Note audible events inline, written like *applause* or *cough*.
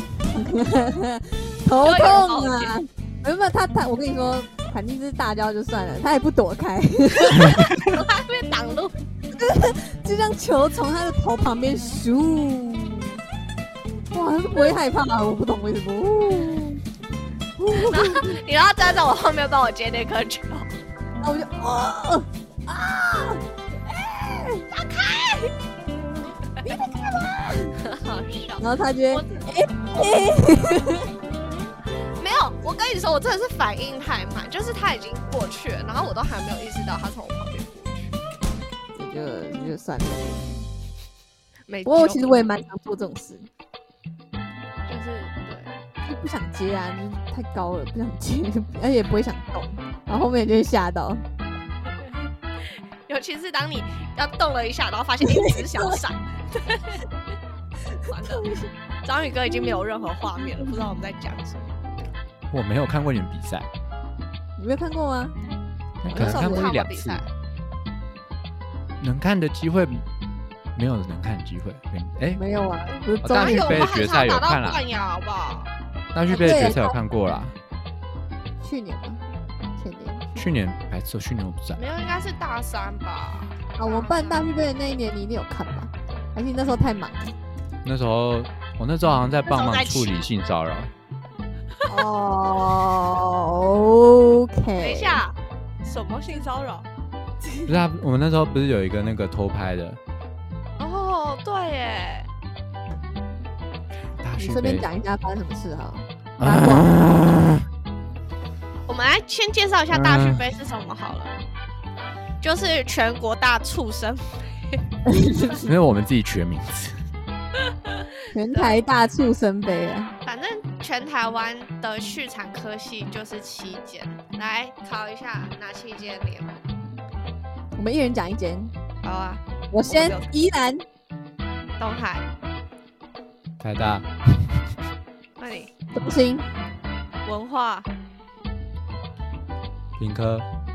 头就有人帮痛我啊！没有没有，他他，我跟你说，肯定是大叫就算了，他也不躲开，我还被挡路，就像球从他的头旁边咻，哇，他是不会害怕啊！我不懂为什么。呜呜你然后站在我后面帮我接那颗球，然后我就哦好笑。然后他觉我得 *laughs* 没有，我跟你说，我真的是反应太慢，就是他已经过去了，然后我都还没有意识到他从我旁边过去。这就就算了。没不过我救其实了我也蛮常做这种事，就是对，就不想接啊，就是太高了，不想接， *laughs* 而且也不会想动，然后后面就会吓到。尤其是当你要动了一下，然后发 *laughs* 现你只是想闪，完了，章宇哥已经没有任何画面 *laughs* 了，不知道我们在讲什么。我没有看过你们比赛，你没有看过吗？可能那时候看我过看一过两比次赛。能看的机会没有能看的机会，哎、没有啊，不是哦中大哪学有我杯们决很赛常有打看啊到啦冠亚，好不好？大区杯的对决赛有看过啦，去年吗？前年去年白痴，去年我不在，没有，应该是大三吧。啊，我办大巨杯的那一年，你一定有看吧？还是你那时候太忙了？那时候我那时候好像在那帮时候在忙处理性骚扰，哦，OK。等一，下，什么性骚扰？不是啊，我们那时候不是有一个那个偷拍的哦，对耶，大你区顺杯便，讲一下发生什么事哈？八卦啊我们来先介绍一下大学嗯杯是什么好了，就是全国大畜生没有我们自己取的名字，全台大畜生杯啊！反正全台湾的畜产科系就是七间，来考一下哪七间联盟？我们一人讲一间。好啊，我先我们宜兰，东海，台大那你中心，文化，林科